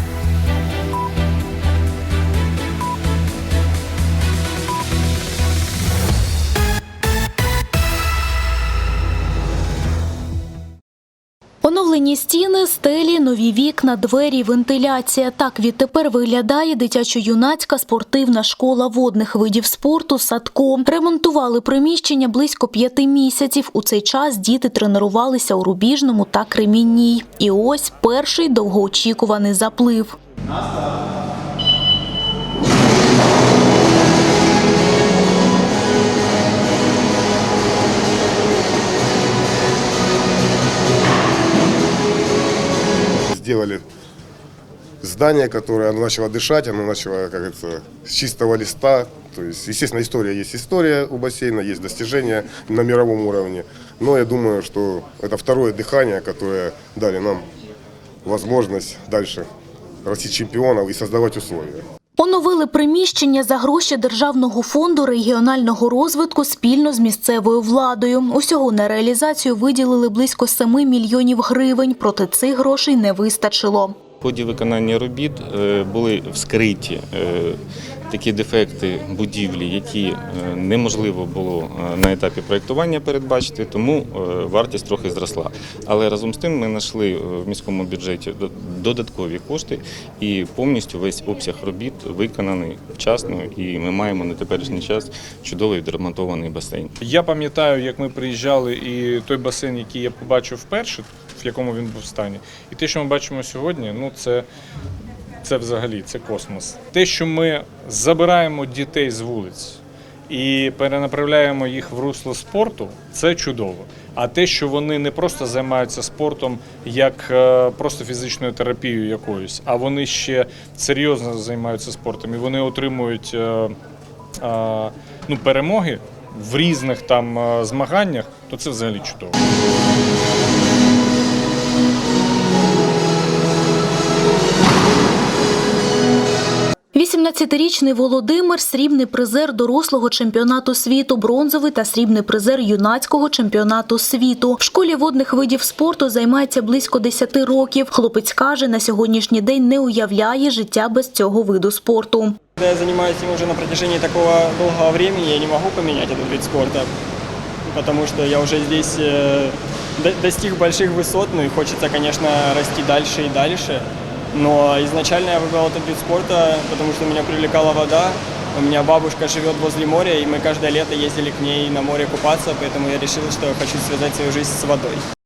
Оновлені стіни, стелі, нові вікна, двері, вентиляція. Так відтепер виглядає дитячо-юнацька спортивна школа водних видів спорту Садко. Ремонтували приміщення близько п'яти місяців. У цей час діти тренувалися у Рубіжному та Кремінній. І ось перший довгоочікуваний заплив. здание, которое оно начало дышать, оно начало, как это, с чистого листа. То есть, естественно, история есть история у бассейна, есть достижения на мировом уровне. Но я думаю, что это второе дыхание, которое дали нам возможность дальше расти чемпионов и создавать условия. Оновили приміщення за гроші Державного фонду регіонального розвитку спільно з місцевою владою. Усього на реалізацію виділили близько 7 мільйонів гривень, проте цих грошей не вистачило. В ході виконання робіт е, були вскриті е, такі дефекти будівлі, які е, неможливо було на етапі проєктування передбачити, тому вартість трохи зросла. Але разом з тим ми знайшли в міському бюджеті додаткові кошти і повністю весь обсяг робіт виконаний вчасно, і ми маємо на теперішній час чудовий відремонтований басейн. Я пам'ятаю, як ми приїжджали, і той басейн, який я побачив вперше, в якому він був в стані, і те, що ми бачимо сьогодні, ну це, це взагалі це космос. Те, що ми забираємо дітей з вулиць і перенаправляємо їх в русло спорту, це чудово. А те, що вони не просто займаються спортом як е, просто фізичною терапією якоюсь, а вони ще серйозно займаються спортом і вони отримують е, е, ну, перемоги в різних там змаганнях, то це взагалі чудово. 18-річний Володимир срібний призер дорослого чемпіонату світу, бронзовий та срібний призер юнацького чемпіонату світу. В школі водних видів спорту займається близько 10 років. Хлопець каже, на сьогоднішній день не уявляє життя без цього виду спорту. Я займаюся вже на протяжении такого довгого времени, я не можу поміняти цей вид спорту, тому що я вже здесь э, достиг больших висот, ну і хочеться, звісно, рости далі і далі. Но изначально я выбрал этот вид спорта, потому что меня привлекала вода. У меня бабушка живет возле моря, и мы каждое лето ездили к ней на море купаться, поэтому я решил, что хочу связать свою жизнь с водой.